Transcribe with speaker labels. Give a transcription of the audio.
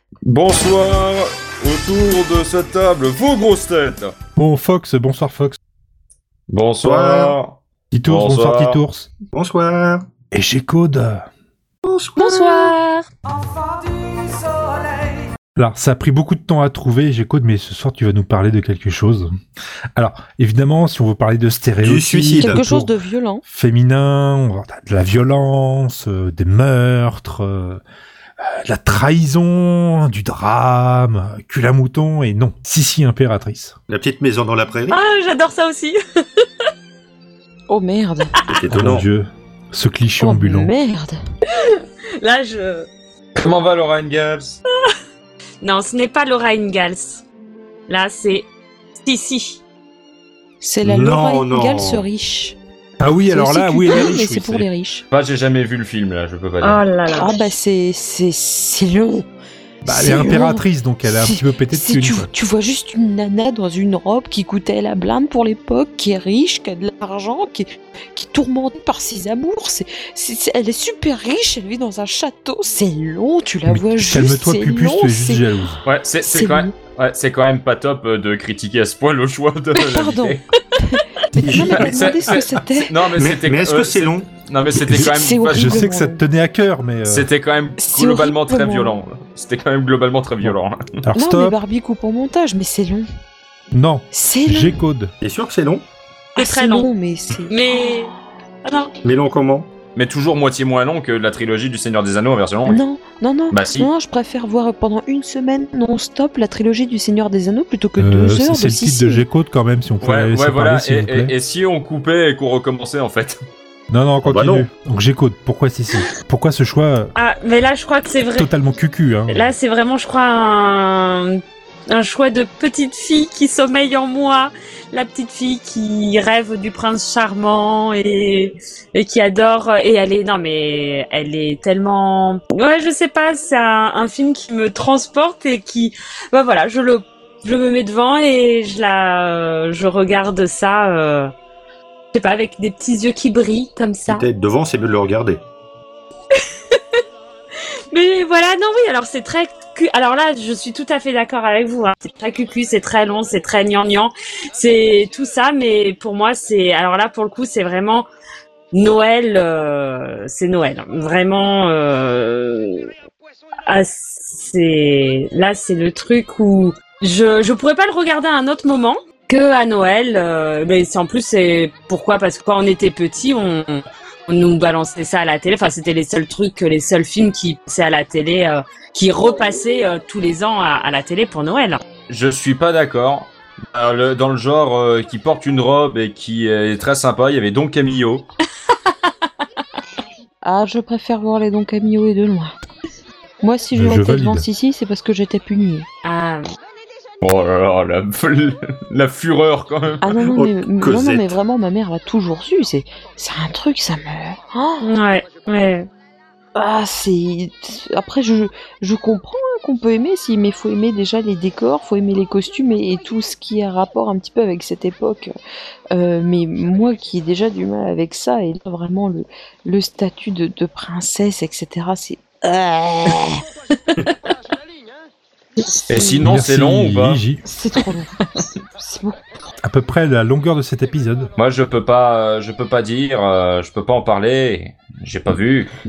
Speaker 1: Bonsoir autour de cette table, vos grosses têtes.
Speaker 2: Bon, Fox, bonsoir Fox.
Speaker 1: Bonsoir.
Speaker 2: Titours, bonsoir,
Speaker 1: Bonsoir.
Speaker 2: Titours.
Speaker 3: Bonsoir.
Speaker 2: Et j'ai Code.
Speaker 4: Bonsoir.
Speaker 2: Alors, ça a pris beaucoup de temps à trouver, j'ai Code, mais ce soir, tu vas nous parler de quelque chose. Alors, évidemment, si on veut parler de stéréotypes,
Speaker 3: Du suicide.
Speaker 4: Quelque chose de violent.
Speaker 2: féminin, on va- de la violence, euh, des meurtres, euh, euh, de la trahison, hein, du drame, euh, cul à mouton et non, Sissi impératrice.
Speaker 3: La petite maison dans la prairie.
Speaker 5: Ah, j'adore ça aussi.
Speaker 4: Oh merde.
Speaker 3: C'est
Speaker 2: Oh
Speaker 1: Ah,
Speaker 2: mon
Speaker 3: étonnant.
Speaker 2: dieu, ce cliché
Speaker 4: Oh
Speaker 2: ambulant.
Speaker 4: merde.
Speaker 5: Là, je.
Speaker 1: Comment va Lorraine Gabs
Speaker 5: Non, ce n'est pas Laura Ingalls. Là, c'est Sissi.
Speaker 4: C'est la
Speaker 3: Non,
Speaker 4: Laura
Speaker 3: non.
Speaker 4: Ingalls riche.
Speaker 2: Ah oui,
Speaker 4: C'est
Speaker 2: alors
Speaker 4: aussi
Speaker 2: là,
Speaker 4: cucu,
Speaker 2: oui, elle est
Speaker 4: mais
Speaker 2: riche,
Speaker 4: c'est
Speaker 2: oui,
Speaker 4: pour
Speaker 2: c'est-
Speaker 4: les riches.
Speaker 1: Bah, j'ai jamais vu le film là, je peux pas dire.
Speaker 5: Oh là
Speaker 4: Ah bah c'est c'est c'est long.
Speaker 2: Bah, elle
Speaker 4: C'est
Speaker 2: est
Speaker 4: long.
Speaker 2: impératrice, donc elle a un
Speaker 4: C'est-
Speaker 2: petit peu pété de
Speaker 4: Si
Speaker 2: thunes.
Speaker 4: tu,
Speaker 2: quoi.
Speaker 4: tu vois juste une nana dans une robe qui coûtait la blinde pour l'époque, qui est riche, qui a de l'argent, qui, est- qui est tourmentée par ses amours. c'est- c'est- c'est- elle est super riche, elle vit dans un château. C'est long, tu la
Speaker 2: Mais
Speaker 4: vois juste.
Speaker 2: Calme-toi,
Speaker 4: c'est
Speaker 2: Pupus,
Speaker 4: long,
Speaker 2: tu es juste
Speaker 4: c'est-
Speaker 2: jalouse.
Speaker 1: Ouais, c'est, c'est
Speaker 4: Oh, c'est
Speaker 1: quand
Speaker 4: long.
Speaker 1: même, ouais, c'est quand même pas top euh, de critiquer à ce point le choix de.
Speaker 4: Pardon.
Speaker 1: l'invité.
Speaker 4: Mais tu m'as
Speaker 1: C'est-
Speaker 4: demandé ce que c'était.
Speaker 1: Non, mais,
Speaker 3: Mais,
Speaker 1: c'était.
Speaker 3: mais est-ce
Speaker 1: euh,
Speaker 3: que c'est long
Speaker 1: Non, mais c'était quand même.
Speaker 4: C'est
Speaker 1: vach-
Speaker 2: Je
Speaker 4: horrible.
Speaker 2: sais que ça te tenait à cœur, mais. euh,
Speaker 1: C'était quand même
Speaker 4: C'est
Speaker 1: globalement très
Speaker 4: horrible.
Speaker 1: violent. C'était quand même globalement très violent.
Speaker 2: Alors
Speaker 4: Non, mais bah,
Speaker 2: stop,
Speaker 4: Barbie coupe en montage, mais c'est long.
Speaker 2: non,
Speaker 4: C'est long.
Speaker 2: j'ai code.
Speaker 3: T'es sûr que c'est long
Speaker 4: Ah,
Speaker 5: C'est
Speaker 4: C'est
Speaker 5: très long.
Speaker 4: long, mais c'est.
Speaker 5: Mais. Ah non.
Speaker 3: Mais long comment
Speaker 1: Mais toujours moitié moins long que la trilogie du Seigneur des Anneaux en version longue.
Speaker 4: Non, non, non.
Speaker 1: Bah, si.
Speaker 4: Non, je préfère voir pendant une semaine non-stop la trilogie du Seigneur des Anneaux plutôt que
Speaker 2: Euh,
Speaker 4: deux
Speaker 2: c'est
Speaker 4: heures
Speaker 2: c'est
Speaker 4: de
Speaker 2: le titre de
Speaker 4: Sissi.
Speaker 2: j'ai code quand même, si on pouvait la
Speaker 1: Ouais,
Speaker 2: laisser
Speaker 1: ouais, voilà.
Speaker 2: parler, s'il
Speaker 1: et,
Speaker 2: vous plaît.
Speaker 1: et- et si on coupait et qu'on recommençait en fait
Speaker 2: Non, non,
Speaker 1: Ah
Speaker 3: bah
Speaker 2: continue.
Speaker 3: non.
Speaker 2: Donc j'ai code, pourquoi Sissi Pourquoi ce choix euh,
Speaker 5: Ah, mais là, je crois que c'est vrai.
Speaker 2: totalement cucu hein
Speaker 5: Là, c'est vraiment, je crois, un... un choix de petite fille qui sommeille en moi. La petite fille qui rêve du prince charmant et, et qui adore. Et elle est, non, mais elle est tellement. Ouais, je sais pas, c'est un... un film qui me transporte et qui. Bah voilà, je le. Je me mets devant et je la, je regarde ça, euh, je sais pas, avec des petits yeux qui brillent comme ça.
Speaker 3: Peut-être devant, c'est mieux de le regarder.
Speaker 5: Mais voilà, non, oui, alors c'est très. cu- Alors là, je suis tout à fait d'accord avec vous. hein. C'est très cucu, c'est très long, c'est très gnangnan. C'est tout ça, mais pour moi, c'est. Alors là, pour le coup, c'est vraiment Noël. euh, C'est Noël. Vraiment. Euh... ah, c'est- Là, c'est le truc où. Je, je pourrais pas le regarder à un autre moment que à Noël. euh, Mais c'est- en plus, c'est. Pourquoi Parce que quand on était petit, on on nous balançait ça à la télé. Enfin, c'était les seuls trucs, les seuls films qui passaient à la télé, euh, qui repassaient euh, tous les ans à, à la télé pour Noël.
Speaker 1: Je suis pas d'accord. Dans le, dans le genre euh, qui porte une robe et qui euh, est très sympa, il y avait Don Camillo.
Speaker 4: Ah, je préfère voir les Don Camillo et de loin. Moi, si je
Speaker 2: Je
Speaker 4: restais
Speaker 2: valide.
Speaker 4: devant Sissi, c'est parce que j'étais punie.
Speaker 5: Ah,
Speaker 1: Oh là là, la, la fureur quand même.
Speaker 4: Ah non, non,
Speaker 3: Oh,
Speaker 4: mais, mais- non, non,
Speaker 3: Cosette.
Speaker 4: mais vraiment, ma mère l'a toujours su. C'est c'est un truc, ça me. Oh,
Speaker 5: ouais, ouais.
Speaker 4: ah, c'est. Après, je, je comprends hein, qu'on peut aimer, si, mais faut aimer déjà les décors, faut aimer les costumes et, et tout ce qui a rapport un petit peu avec cette époque. Euh, mais moi qui ai déjà du mal avec ça, et là, vraiment le, le statut de, de princesse, etc., c'est. Ah,
Speaker 1: Et sinon,
Speaker 2: Merci,
Speaker 1: c'est long ou pas
Speaker 2: Iji.
Speaker 4: c'est trop long. c'est bon.
Speaker 2: À peu près la longueur de cet épisode.
Speaker 1: Moi, je peux pas, euh, je peux pas dire, euh, je peux pas en parler. J'ai pas vu.